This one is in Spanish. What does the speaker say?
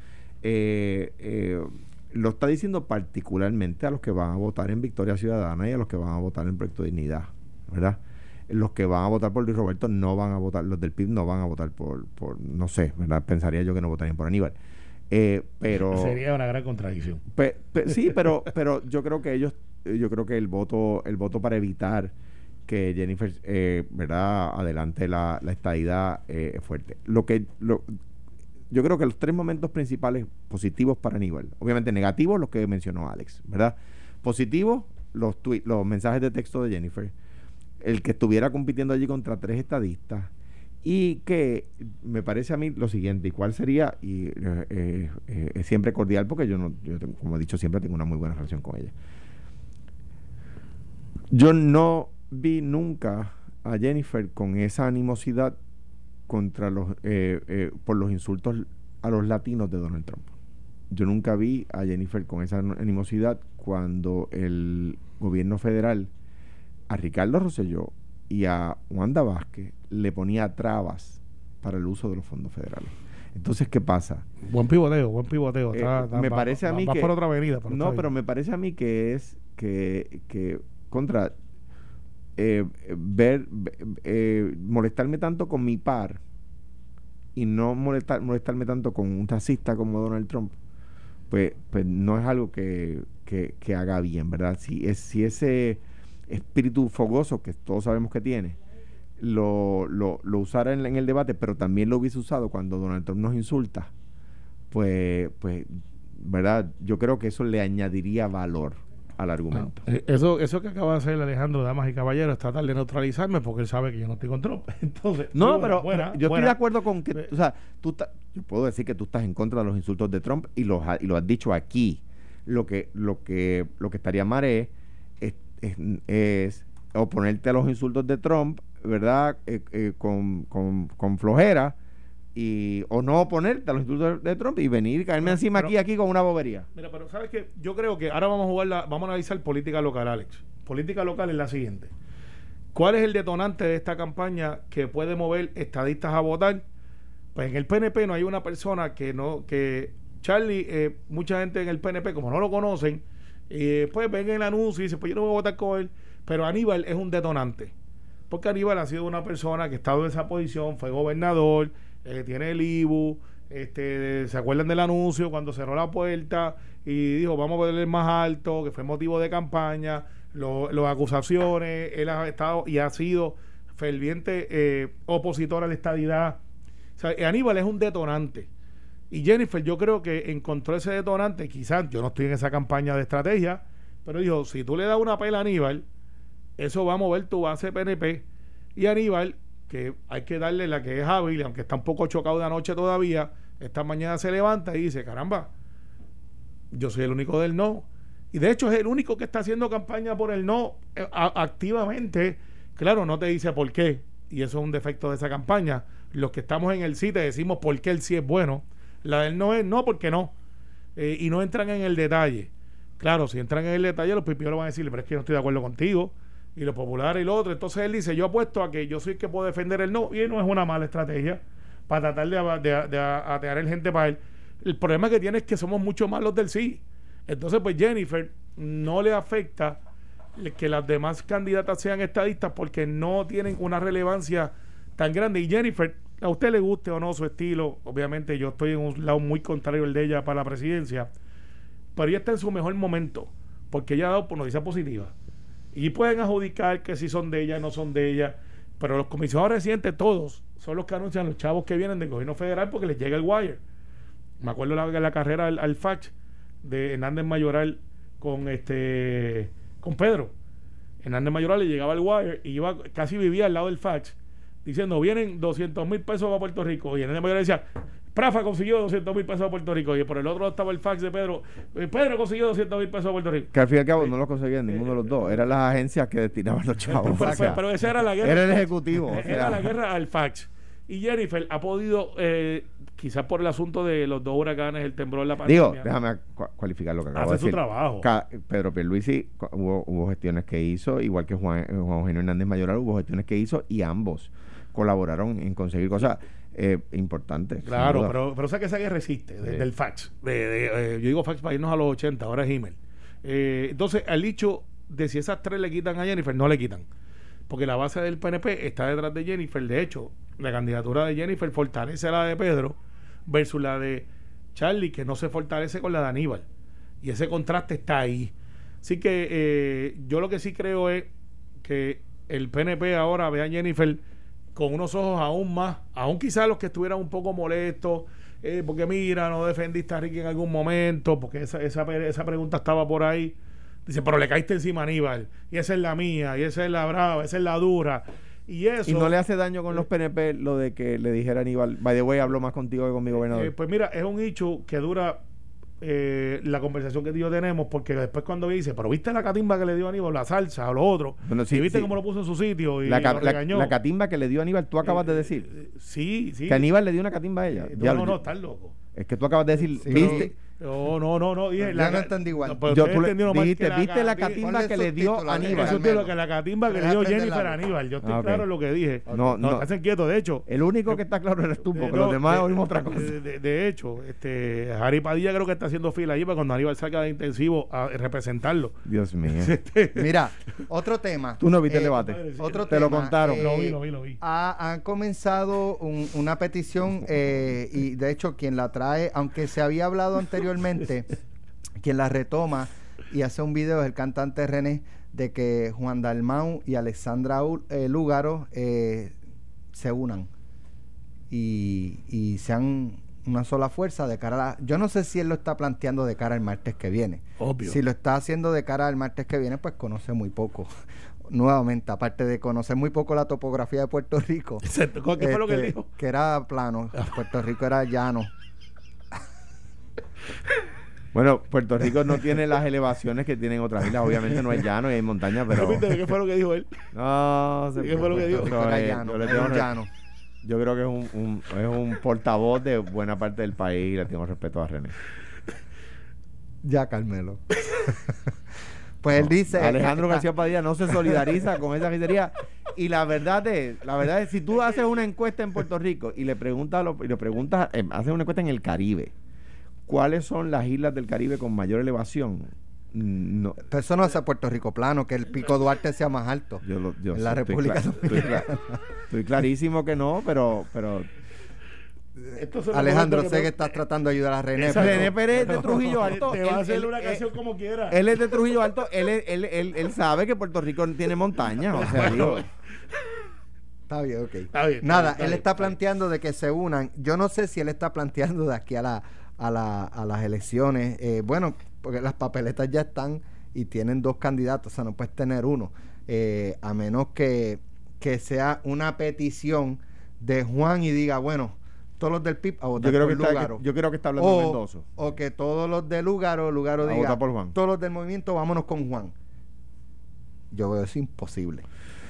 Eh, eh, lo está diciendo particularmente a los que van a votar en Victoria Ciudadana y a los que van a votar en Proyecto de Dignidad, ¿verdad? Los que van a votar por Luis Roberto no van a votar, los del PIB no van a votar por, por no sé, ¿verdad? Pensaría yo que no votarían por Aníbal. Eh, pero Sería una gran contradicción. Pe- pe- sí, pero, pero yo creo que ellos, yo creo que el voto, el voto para evitar que Jennifer, eh, verdad, adelante la, la estadidad eh, es fuerte. Lo que, lo, yo creo que los tres momentos principales positivos para Aníbal, obviamente negativos los que mencionó Alex, ¿verdad? Positivos los los mensajes de texto de Jennifer, el que estuviera compitiendo allí contra tres estadistas y que me parece a mí lo siguiente, ¿y cuál sería? Y eh, eh, es siempre cordial porque yo no, yo tengo- como he dicho siempre, tengo una muy buena relación con ella. Yo no vi nunca a Jennifer con esa animosidad contra los eh, por los insultos a los latinos de Donald Trump. Yo nunca vi a Jennifer con esa animosidad cuando el gobierno federal a Ricardo Rosselló y a Wanda Vázquez le ponía trabas para el uso de los fondos federales. Entonces, ¿qué pasa? Buen pivoteo, buen pivoteo. Eh, Está- está- me va- parece a mí va que por otra avenida. no, pero me parece a mí que es que, que contra eh, ver eh, molestarme tanto con mi par y no molestar, molestarme tanto con un racista como Donald Trump, pues, pues no es algo que, que, que haga bien, ¿verdad? Si, es, si ese espíritu fogoso que todos sabemos que tiene, lo, lo, lo usara en, en el debate, pero también lo hubiese usado cuando Donald Trump nos insulta, pues, pues, ¿verdad? Yo creo que eso le añadiría valor al argumento. Eh, Eso, eso que acaba de hacer Alejandro Damas y Caballeros es tratar de neutralizarme porque él sabe que yo no estoy con Trump. Entonces, No, buena, pero, buena, pero yo buena. estoy de acuerdo con que, Eh, o sea, tú estás- yo puedo decir que tú estás en contra de los insultos de Trump y los y lo has dicho aquí. Lo que lo que lo que estaría mal es, es, oponerte a los insultos de Trump, ¿verdad? Eh, eh, con, con, con flojera y o no oponerte a los insultos de Trump y venir y caerme encima pero- aquí aquí con una bobería. Mira, pero sabes que yo creo que ahora vamos a jugar la, vamos a analizar política local, Alex. Política local es la siguiente. ¿Cuál es el detonante de esta campaña que puede mover estadistas a votar? Pues en el PNP no hay una persona que no, que Charlie, eh, mucha gente en el PNP, como no lo conocen, eh, pues ven el anuncio y dicen, pues yo no voy a votar con él. Pero Aníbal es un detonante. Porque Aníbal ha sido una persona que ha estado en esa posición, fue gobernador, eh, tiene el IBU, este, se acuerdan del anuncio cuando cerró la puerta y dijo vamos a ponerle más alto, que fue motivo de campaña, las acusaciones, él ha estado y ha sido ferviente eh, opositor a la estadidad. O sea, Aníbal es un detonante. Y Jennifer, yo creo que encontró ese detonante, quizás yo no estoy en esa campaña de estrategia, pero dijo, si tú le das una pela a Aníbal, eso va a mover tu base PNP. Y Aníbal, que hay que darle la que es hábil, aunque está un poco chocado de anoche todavía, esta mañana se levanta y dice, caramba, yo soy el único del no. Y de hecho es el único que está haciendo campaña por el no eh, activamente. Claro, no te dice por qué. Y eso es un defecto de esa campaña. Los que estamos en el sí te decimos por qué el sí es bueno. La del no es no porque no. Eh, y no entran en el detalle. Claro, si entran en el detalle, los pipiolos van a decirle, pero es que no estoy de acuerdo contigo. Y los populares y lo otro. Entonces él dice, yo apuesto a que yo soy el que puedo defender el no. Y no es una mala estrategia para tratar de, de, de atear el gente para él. El problema que tiene es que somos mucho más los del sí. Entonces, pues Jennifer no le afecta que las demás candidatas sean estadistas porque no tienen una relevancia tan grande. Y Jennifer, a usted le guste o no su estilo, obviamente yo estoy en un lado muy contrario al de ella para la presidencia, pero ella está en su mejor momento porque ella ha dado por noticia positiva. Y pueden adjudicar que si son de ella, no son de ella, pero los comisionados residentes, todos, son los que anuncian los chavos que vienen del gobierno federal porque les llega el wire. Me acuerdo la, la carrera al, al fax de Hernández Mayoral con este con Pedro. Hernández Mayoral le llegaba el wire y iba, casi vivía al lado del fax diciendo vienen 200 mil pesos para Puerto Rico y Hernández Mayoral decía Prafa consiguió 200 mil pesos a Puerto Rico y por el otro lado estaba el fax de Pedro. eh, Pedro consiguió 200 mil pesos a Puerto Rico. Que al fin y al cabo no lo conseguían ninguno de los dos. Eran las agencias que destinaban los chavos. Pero, O sea, pero esa era la guerra. era el ejecutivo. o Era sea. la guerra al fax. Y Jennifer ha podido, eh, quizás por el asunto de los dos huracanes, el temblor, la Digo, pandemia. déjame cua- cualificar lo que acabo Hace de su decir. trabajo. Ca- Pedro Pierluisi hubo, hubo gestiones que hizo, igual que Juan, eh, Juan Eugenio Hernández Mayoral hubo gestiones que hizo y ambos colaboraron en conseguir cosas eh, importantes. Claro, pero, pero o sea que esa guerra existe, de- Sí. del fax. De, de, eh, yo digo fax para irnos a los 80, ahora es email. Eh, entonces, al dicho de si esas tres le quitan a Jennifer, no le quitan. Porque la base del PNP está detrás de Jennifer. De hecho, la candidatura de Jennifer fortalece la de Pedro versus la de Charlie, que no se fortalece con la de Aníbal. Y ese contraste está ahí. Así que eh, yo lo que sí creo es que el PNP ahora ve a Jennifer con unos ojos aún más, aún quizás los que estuvieran un poco molestos, eh, porque mira, no defendiste a Ricky en algún momento, porque esa, esa, esa pregunta estaba por ahí. Dice, pero le caíste encima a Aníbal, y esa es la mía, y esa es la brava, esa es la dura. Y eso. Y no le hace daño con los PNP lo de que le dijera a Aníbal, by the way, hablo más contigo que con mi gobernador. Eh, pues mira, es un hecho que dura eh, la conversación que tú y yo tenemos, porque después cuando dice, pero viste la catimba que le dio a Aníbal, la salsa o lo otro, Bueno, sí, y viste sí. cómo lo puso en su sitio y la, ca- lo la- catimba que le dio a Aníbal, tú acabas de Eh, decir. eh, sí, sí. Que Aníbal le dio una catimba a ella. Eh, Ya no, no, no, estás loco. Es que tú acabas de decir, Sí. ¿viste? No, no, no, no. Dije, Yo no entendí igual. Yo- tú le- dijiste, la ¿viste la cati- catimba que le dio Aníbal. Eso es lo que la catimba que le dio la Jennifer. Aníbal. Yo estoy Ah, claro en lo que dije. No, No, no. hacen quieto. De hecho, El único que está claro eres tú, porque Eh, los no, demás de- oímos otra cosa. De, de- de hecho, este, Harry Padilla creo que está haciendo fila allí para cuando Aníbal salga de intensivo a representarlo. Dios mío. Mira, otro tema. Tú no viste el Eh, debate. Otro Te lo contaron. eh, Lo vi, lo vi, lo vi. ha- han comenzado un- una petición eh, y de hecho quien la trae, aunque se había hablado anteriormente, quien la retoma y hace un video es el cantante René de que Juan Dalmau y Alexandra U- eh, Lúgaro eh, se unan y, y sean una sola fuerza de cara a la... Yo no sé si él lo está planteando de cara al martes que viene. Obvio. Si lo está haciendo de cara al martes que viene, pues conoce muy poco. Nuevamente, aparte de conocer muy poco la topografía de Puerto Rico. Exacto. ¿Qué fue lo que él este, dijo? Que era plano. Puerto Rico era llano. Bueno, Puerto Rico no tiene las elevaciones que tienen otras islas. Obviamente no es llano y hay montañas, pero. ¿Qué fue lo que dijo él? No, se ¿Qué fue lo que dijo? Eso es- llano. yo, le era tengo un re- llano. yo creo que es un, un- es un portavoz de buena parte del país. Le tengo respeto a René. Ya, Carmelo. pues él dice. Alejandro García Padilla no se solidariza con esa gizería. Y la verdad es, la verdad es, si tú haces una encuesta en Puerto Rico y le preguntas, a los- y le preguntas, eh, haces una encuesta en el Caribe, ¿cuáles son las islas del Caribe con mayor elevación? Mm, No, Pero eso no hace Puerto Rico plano, que el pico Duarte sea más alto. yo lo, yo En sé, la estoy República estoy, estoy clarísimo que no, pero, pero Alejandro, sé que estás tratando de ayudar a René. Pero- René Pérez de Trujillo Alto. Te va a hacer él- una él- canción como quiera. Él es de Trujillo Alto, él, es- él, él, él sabe que Puerto Rico tiene montañas. O sea, digo, Está bien, ok. Está bien, está Nada, bien, está él bien, está está bien. planteando de que se unan. Yo no sé si él está planteando de aquí a, la, a, la, a las elecciones. eh, bueno, porque las papeletas ya están y tienen dos candidatos, o sea, no puedes tener uno. eh, a menos que, que sea una petición de Juan y diga, bueno, todos los del PIB a votar yo, creo por que está, Lúgaro. yo creo que está hablando o, Mendoza. o que todos los de Lugaro, Lugaro A diga, por Juan. todos los del movimiento, vámonos con Juan. Yo veo eso imposible.